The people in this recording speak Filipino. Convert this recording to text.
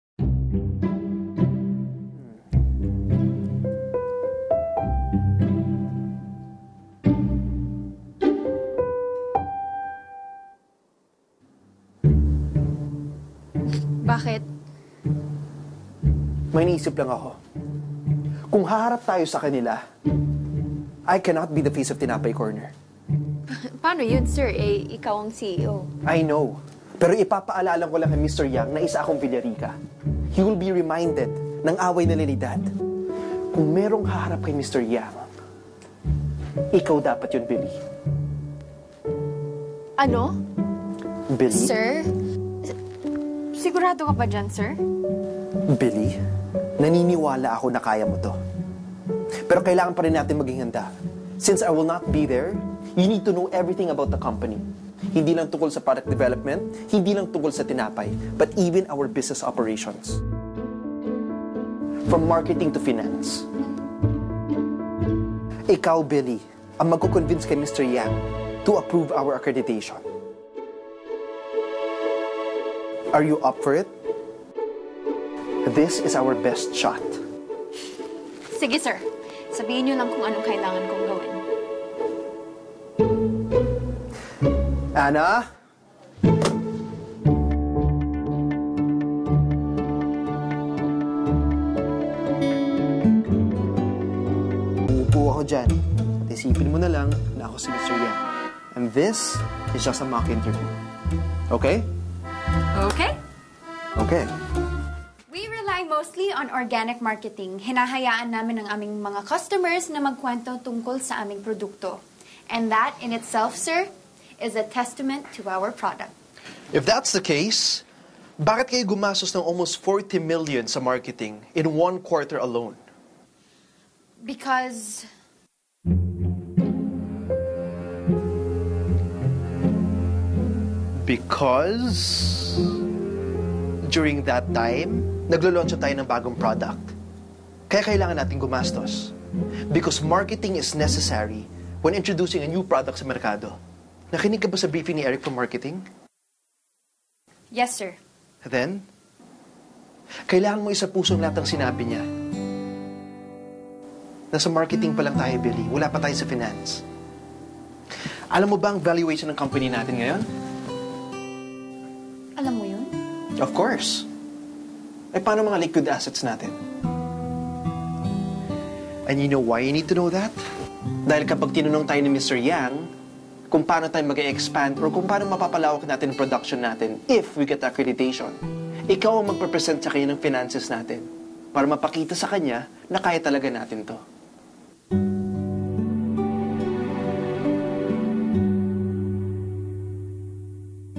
Bakit? May naisip lang ako. Kung haharap tayo sa kanila, I cannot be the face of Tinapay Corner. Paano yun, sir? Eh, ikaw ang CEO. I know. Pero ipapaalala ko lang kay Mr. Yang na isa akong Villarica. He will be reminded ng away nila ni Dad. Kung merong haharap kay Mr. Yang, ikaw dapat yun, Billy. Ano? Billy? Sir? Sigurado ka ba dyan, sir? Billy, naniniwala ako na kaya mo to. Pero kailangan pa rin natin maging handa. Since I will not be there, you need to know everything about the company. Hindi lang tungkol sa product development, hindi lang tungkol sa tinapay, but even our business operations. From marketing to finance. Ikaw, Billy, ang magkukonvince kay Mr. Yang to approve our accreditation. Are you up for it? This is our best shot. Sige, sir. Sabihin niyo lang kung anong kailangan kong gawin. Anna? Uupo ako dyan. At isipin mo na lang na ako si Mr. Yang. And this is just a mock interview. Okay? Okay? Okay. Mostly on organic marketing. Hinahayaan namin ang aming mga customers na magkwento tungkol sa aming produkto. And that in itself, sir, is a testament to our product. If that's the case, bakit kayo gumastos ng almost 40 million sa marketing in one quarter alone? Because Because during that time, naglo-launch tayo ng bagong product. Kaya kailangan natin gumastos. Because marketing is necessary when introducing a new product sa merkado. Nakinig ka ba sa briefing ni Eric from marketing? Yes, sir. Then, kailangan mo isa pusong lahat ng sinabi niya. Nasa marketing pa lang tayo, Billy. Wala pa tayo sa finance. Alam mo ba ang valuation ng company natin ngayon? Alam mo yun? Of course. Eh, paano mga liquid assets natin? And you know why you need to know that? Dahil kapag tinanong tayo ni Mr. Yang kung paano tayo mag expand or kung paano mapapalawak natin production natin if we get accreditation, ikaw ang magpe-present sa kanya ng finances natin para mapakita sa kanya na kaya talaga natin to.